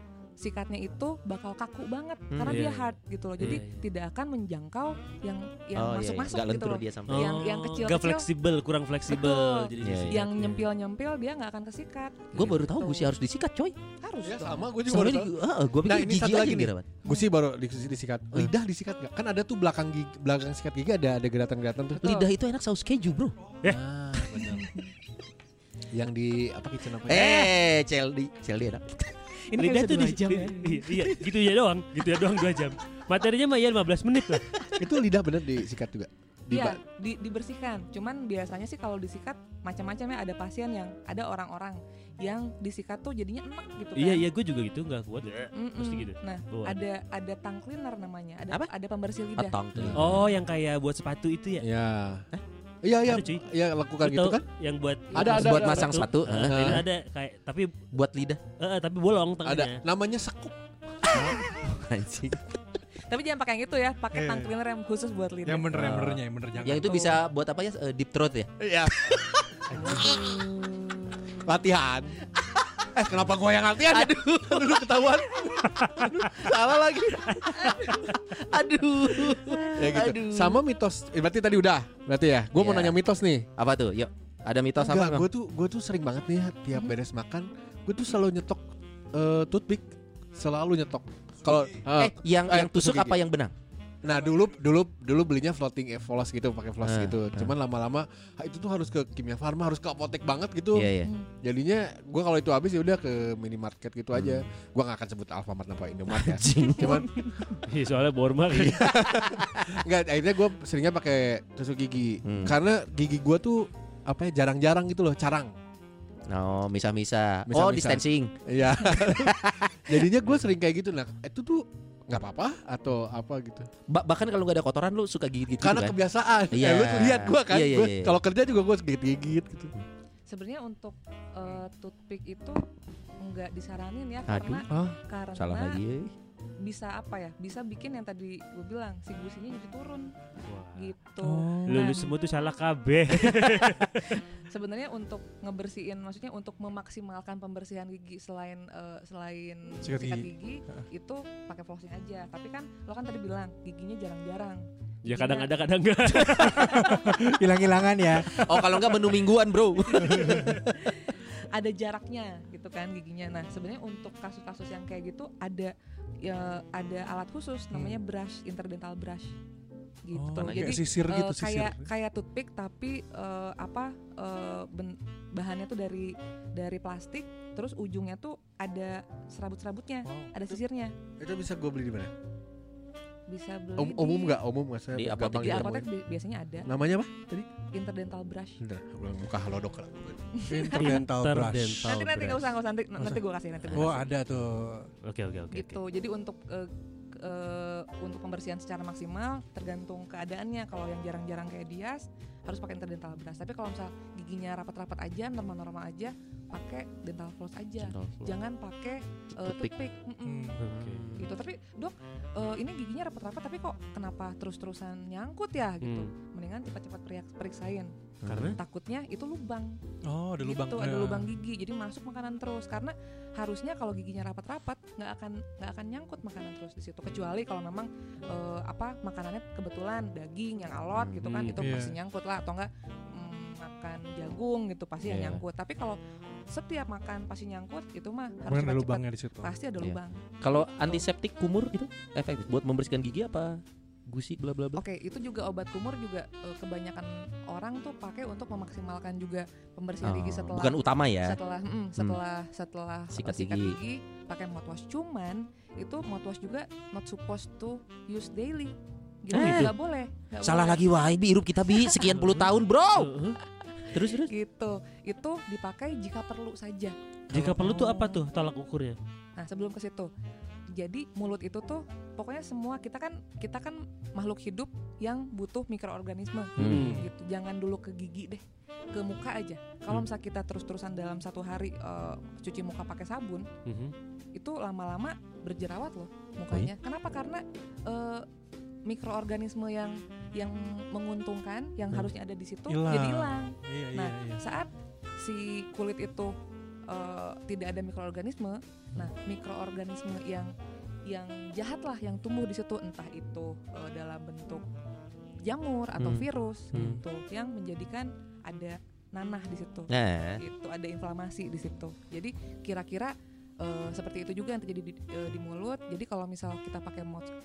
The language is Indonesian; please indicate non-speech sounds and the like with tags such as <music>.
sikatnya itu bakal kaku banget Hmm, karena iya, dia iya. hard gitu loh. Jadi Iya, iya. tidak akan menjangkau yang yang oh iya. masuk-masuk Enggak gitu lentur loh. dia sampai. Oh. Yang- yang Gak kecil-kecil. fleksibel, kurang fleksibel. Betul. Jadi Iya, iya. Yang nyempil-nyempil dia nggak akan kesikat. Gue baru tahu Gitu. gusi harus disikat Oh, coy. harus Ya dong. sama gue juga baru Soalnya tahu. gue pikir Nah, ini gigi satu aja lagi yang nih. dirawat. Gue sih baru di- disikat. Lidah disikat nggak? Kan ada tuh belakang gigi, belakang sikat gigi ada ada geratan-geratan tuh. Betul. Lidah itu enak saus keju bro. Ah, benar. Yang di apa kitchen apa? ya? Eh, Celdi, Celdi enak. Ini Lidah tuh di jam <laughs> ya. Iya, iya, gitu ya doang, gitu ya doang dua jam. Materinya mah ya 15 menit lah. Itu lidah bener disikat juga. Di Iya, di, dibersihkan. Cuman biasanya sih kalau disikat macam-macam ya ada pasien yang ada orang-orang yang disikat tuh jadinya enak gitu kan. Iya, iya, gue juga gitu nggak kuat. Mm-mm. Mesti gitu. Nah, Oh, ada. ada ada tang cleaner namanya. Ada Apa? ada pembersih lidah. Atang tuh. Oh, yang kayak buat sepatu itu ya? Ya. Iya iya Ada, cuy. iya lakukan Lu gitu tahu kan? Yang buat Ada, ada, buat ada, masang ada. sepatu, Eh, eh, ini ada kayak tapi buat lidah. eh, eh, tapi bolong Ada tengahnya. namanya sekup. Anjing. Tapi jangan pakai yang itu ya, pakai tang Iya. cleaner yang khusus buat lidah. Yang bener yang benernya yang bener jangan. Yang itu bisa buat apa ya? eh, Deep throat ya. Iya. latihan. eh kenapa gua yang latihan? ya? Aduh ketahuan. Aduh, salah lagi. Aduh. Ya gitu. Sama mitos. Eh, berarti tadi udah. Berarti ya. Gua mau Iya. nanya mitos nih. Apa tuh? Yuk. Ada mitos apa? Enggak, Bang? Hmm. gue tuh gue tuh sering banget nih ya, tiap beres makan, gue tuh selalu nyetok eh, toothpick, selalu nyetok. Kalau eh, Eh, yang eh, yang tusuk tusuk apa yang benang? nah dulu dulu dulu belinya floating eh, floss gitu, pakai floss Eh, gitu. eh. Cuman lama-lama ah, itu tuh harus ke kimia farma, harus ke apotek banget gitu. Iya, iya. Jadinya gue kalau itu habis ya udah ke minimarket gitu aja. Gue nggak akan sebut Alfamart apa Indomart Hmm. ya. Anjing. <laughs> Cuman Iya, soalnya bormal. Enggak, akhirnya gue seringnya pakai tusuk gigi Hmm. karena gigi gue tuh apa ya jarang-jarang gitu loh, carang. No, misah-misah. Misah-misah. <laughs> Oh, distancing. Iya. Jadinya gue sering kayak gitu nah itu tuh nggak apa-apa atau apa gitu Ba- bahkan kalau nggak ada kotoran lu suka gigit-gigit karena gitu kan? kebiasaan Iya. ya lu lihat gua kan Iya, iya, Gua iya. kalau kerja juga gua gigit gigit gitu Sebenarnya untuk eh, toothpick itu nggak disaranin ya Aduh. karena Hah? karena Salah lagi. eh. bisa apa ya? Bisa bikin yang tadi gue bilang si gusinya jadi turun gitu. Oh. Lu, lu Nah, semua tuh salah kabeh. sebenarnya untuk ngebersihin maksudnya untuk memaksimalkan pembersihan gigi selain eh, selain Sikat sikat, gigi. gigi itu pakai flossing aja tapi kan lo kan tadi bilang giginya jarang-jarang <laughs> ya kadang ada kadang enggak. Hilang-hilangan ya. Oh kalau nggak menu mingguan bro. ada jaraknya gitu kan giginya nah sebenarnya untuk kasus-kasus yang kayak gitu ada ya ada alat khusus namanya brush interdental brush gitu Hmm. Oh, kayak jadi sisir eh, gitu, sisir. kayak kayak toothpick tapi eh, apa eh, ben- bahannya tuh dari dari plastik terus ujungnya tuh ada serabut-serabutnya ada sisirnya itu bisa gua beli di mana bisa beli Om- di- umum nggak umum nggak saya Di apotek, gampang di ditemuin. apotek bi- biasanya ada namanya apa tadi interdental brush Bentar, gua buka halodoc lah <laughs> Interdental Oh, brush. Interdental. nanti nanti nggak usah nggak usah nanti Nggak nanti gue kasih nanti gua Oh kasih. ada tuh. <laughs> Oke oke oke. gitu jadi untuk eh, k- eh, untuk pembersihan secara maksimal tergantung keadaannya kalau yang jarang-jarang kayak Dias harus pakai interdental brush tapi kalau misal giginya rapat-rapat aja normal-normal aja pakai dental floss aja jangan pakai eh, Toothpick. toothpick mm-mm. Hmm. Oke. gitu tapi dok eh, ini giginya rapat-rapat tapi kok kenapa terus-terusan nyangkut ya gitu mendingan cepat-cepat periak- periksain Karena takutnya itu lubang Oh ada gitu, lubang. ada Ya. lubang gigi jadi masuk makanan terus karena harusnya kalau giginya rapat-rapat nggak akan nggak akan nyangkut makanan terus di situ kecuali kalau memang eh, apa makanannya kebetulan daging yang alot gitu kan Hmm, itu iya. pasti nyangkut lah atau enggak makan jagung gitu pasti yang Iya. nyangkut tapi kalau setiap makan pasti nyangkut itu mah harus Kemudian ada cepat-cepat. lubangnya di situ. pasti ada Iya. lubang Kalau antiseptik kumur gitu efektif buat membersihkan gigi apa gusi bla bla bla. Oke, itu juga obat kumur juga eh, kebanyakan orang tuh pakai untuk memaksimalkan juga pembersihan gigi Oh, setelah bukan utama ya. setelah mm, setelah setelah Sikat sikat, gigi. gigi, pakai mouthwash cuman itu mouthwash juga not supposed to use daily gitu Ah, gitu. nggak boleh nggak Salah boleh. lagi wah Bi, hirup kita bi sekian puluh tahun bro. Heeh. Terus terus. gitu itu dipakai jika perlu saja jika perlu tuh apa tuh tolak ukurnya? nah sebelum ke situ jadi mulut itu tuh pokoknya semua kita kan kita kan makhluk hidup yang butuh mikroorganisme Hmm. gitu jangan dulu ke gigi deh ke muka aja kalau misalnya kita terus-terusan dalam satu hari eh, cuci muka pakai sabun Mhm. itu lama-lama berjerawat loh mukanya. Kenapa? Karena eh, mikroorganisme yang yang menguntungkan yang harusnya ada di situ Hilang. jadi hilang. Iya iya Nah, iya. saat si kulit itu eh, tidak ada mikroorganisme, nah mikroorganisme yang yang jahat lah yang tumbuh di situ entah itu eh, dalam bentuk jamur atau Hmm. virus Hmm. gitu yang menjadikan ada nanah di situ Eh. Nah, itu ada inflamasi di situ. Jadi kira-kira eh, seperti itu juga yang terjadi di, eh, di mulut. Jadi kalau misal kita pakai mouth